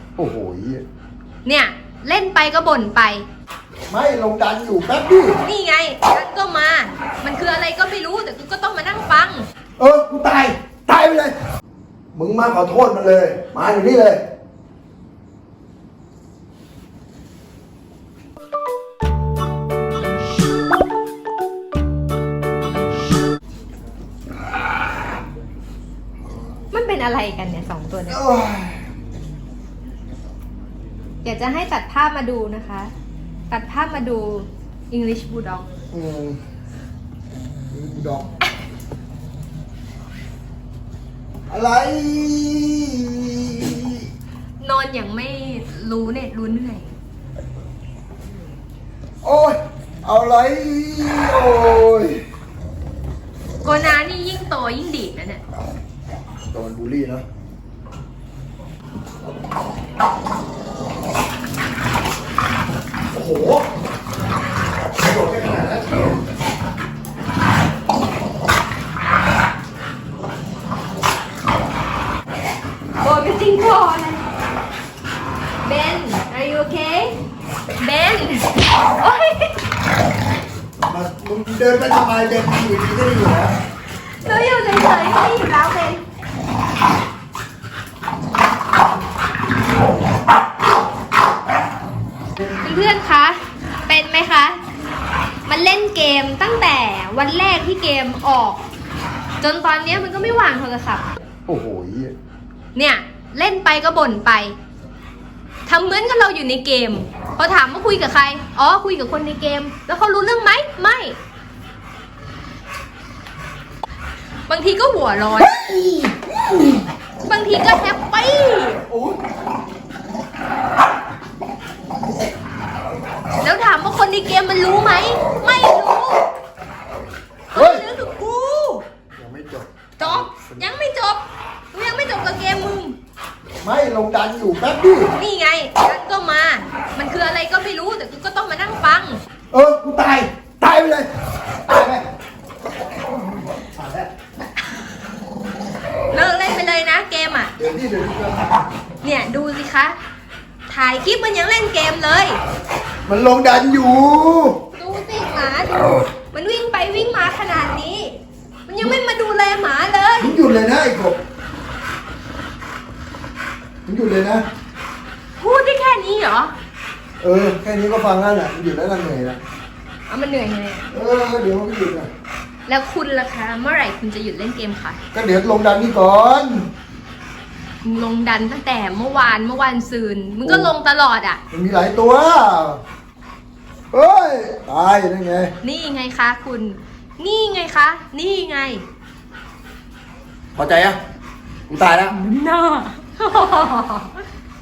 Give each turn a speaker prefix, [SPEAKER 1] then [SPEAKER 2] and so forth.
[SPEAKER 1] โอ้โหเหี้ย
[SPEAKER 2] เนี่ยเล่นไปก็บ่นไป
[SPEAKER 1] ไม่ลงดันอยู่แป๊บดิ
[SPEAKER 2] นี่ไงฉันก็มา มันคืออะไรก็ไม่รู้แต่กูก็ต้องมานั่งฟัง
[SPEAKER 1] เออ กูตาย ตายไปเลย มึงมาขอโทษมันเลย มาอยู่นี่เลย
[SPEAKER 2] อะไรกันเนี่ยสองตัวเนี่ย
[SPEAKER 1] โอ้ย
[SPEAKER 2] อยากจะให้ตัดภาพมาดูนะคะ ตัดภาพมาดู English Bulldog
[SPEAKER 1] อืมดอก อะไร
[SPEAKER 2] นอนอย่างไม่รู้เนี่ยรู้เหนื่อย
[SPEAKER 1] โอ้ย เอาอะไร โอ้ย
[SPEAKER 2] โกนานี่ยิ่งโตยิ่งดีดนะเนี่ย
[SPEAKER 1] โดนบูลลี่เนอะโอ้โหกระโดดได้ขนาดนั้น
[SPEAKER 2] โดนเป็นจริงคอเลยเบน are you okay เบนโอ้ย
[SPEAKER 1] มามึงเดินไปทำไมเดินอยู่ดีก็ได้อยู่แล้ว
[SPEAKER 2] เราอยู่เฉยๆไม่อยู่แล้วเบน เพื่อนๆ คะ เป็นไหมคะ มันเล่นเกมตั้งแต่วันแรกที่เกมออก จนตอนเนี้ยมันก็ไม่วางโทรศัพท์
[SPEAKER 1] โอ้โหเหี้ย
[SPEAKER 2] เนี่ย เล่นไปก็บ่นไปทำเหมือนกับเราอยู่ในเกม พอถามว่าคุยกับใคร อ๋อ คุยกับคนในเกม แล้วเขารู้เรื่องไหม ไม่ บางทีก็หัวร้อน บางทีก็แฮปปี้
[SPEAKER 1] โอ้ย
[SPEAKER 2] แล้วถามว่าคน ในเกมมันรู้ไหม ไม่รู้
[SPEAKER 1] เฮ้ย
[SPEAKER 2] เรื่องของกู
[SPEAKER 1] ยังไม่จบ
[SPEAKER 2] จบยังไม่จบกูยังไม่จบกับเกมมึง
[SPEAKER 1] ไม่ลงดันอยู่แป๊บดิ
[SPEAKER 2] นี่ไงฉันก็มา มันคืออะไรก็ไม่รู้แต่กูก็ต้องมานั่งฟัง
[SPEAKER 1] เออกูตาย ตายไปเลย ตายไปตายแล้ว
[SPEAKER 2] เลิกเล่นไปเลยนะเกมอะ
[SPEAKER 1] เดี๋ยวนี่เดี๋ยวนี่
[SPEAKER 2] เนี่ยดูสิคะ ถ่ายคลิปมันยังเล่นเกมเลย
[SPEAKER 1] มันลงดันอยู่
[SPEAKER 2] ดูสิหมาดูมันวิ่งไปวิ่งมาขนาดนี้ มันยังไม่มาดูแลหมาเลย
[SPEAKER 1] มึงหยุดเลยนะไอ้กบมึงหยุดเลยนะ
[SPEAKER 2] พูดได้แค่นี้เหรอ
[SPEAKER 1] เออ แค่นี้ก็ฟังแล้วน่ะมึงหยุดแล้วนะเหนื่อยนะ
[SPEAKER 2] เอามันเหนื่อยเลย
[SPEAKER 1] เออ เดี๋ยวมันก็หยุดนะ
[SPEAKER 2] แล้วคุณล่ะคะ เมื่อไหร่คุณจะหยุดเล่นเกมคะ
[SPEAKER 1] ก็เดี๋ยวลงดันนี่ก่อน
[SPEAKER 2] มึงลงดันตั้งแต่เมื่อวานเมื่อวานซืนมึงก็ลงตลอดอะ
[SPEAKER 1] มันมีหลายตัว เฮ้ย ตายได้ไง
[SPEAKER 2] นี่ไงคะคุณ นี่ไงคะ นี่ไง
[SPEAKER 1] พอใจอะกูตายแล้ว
[SPEAKER 2] น่า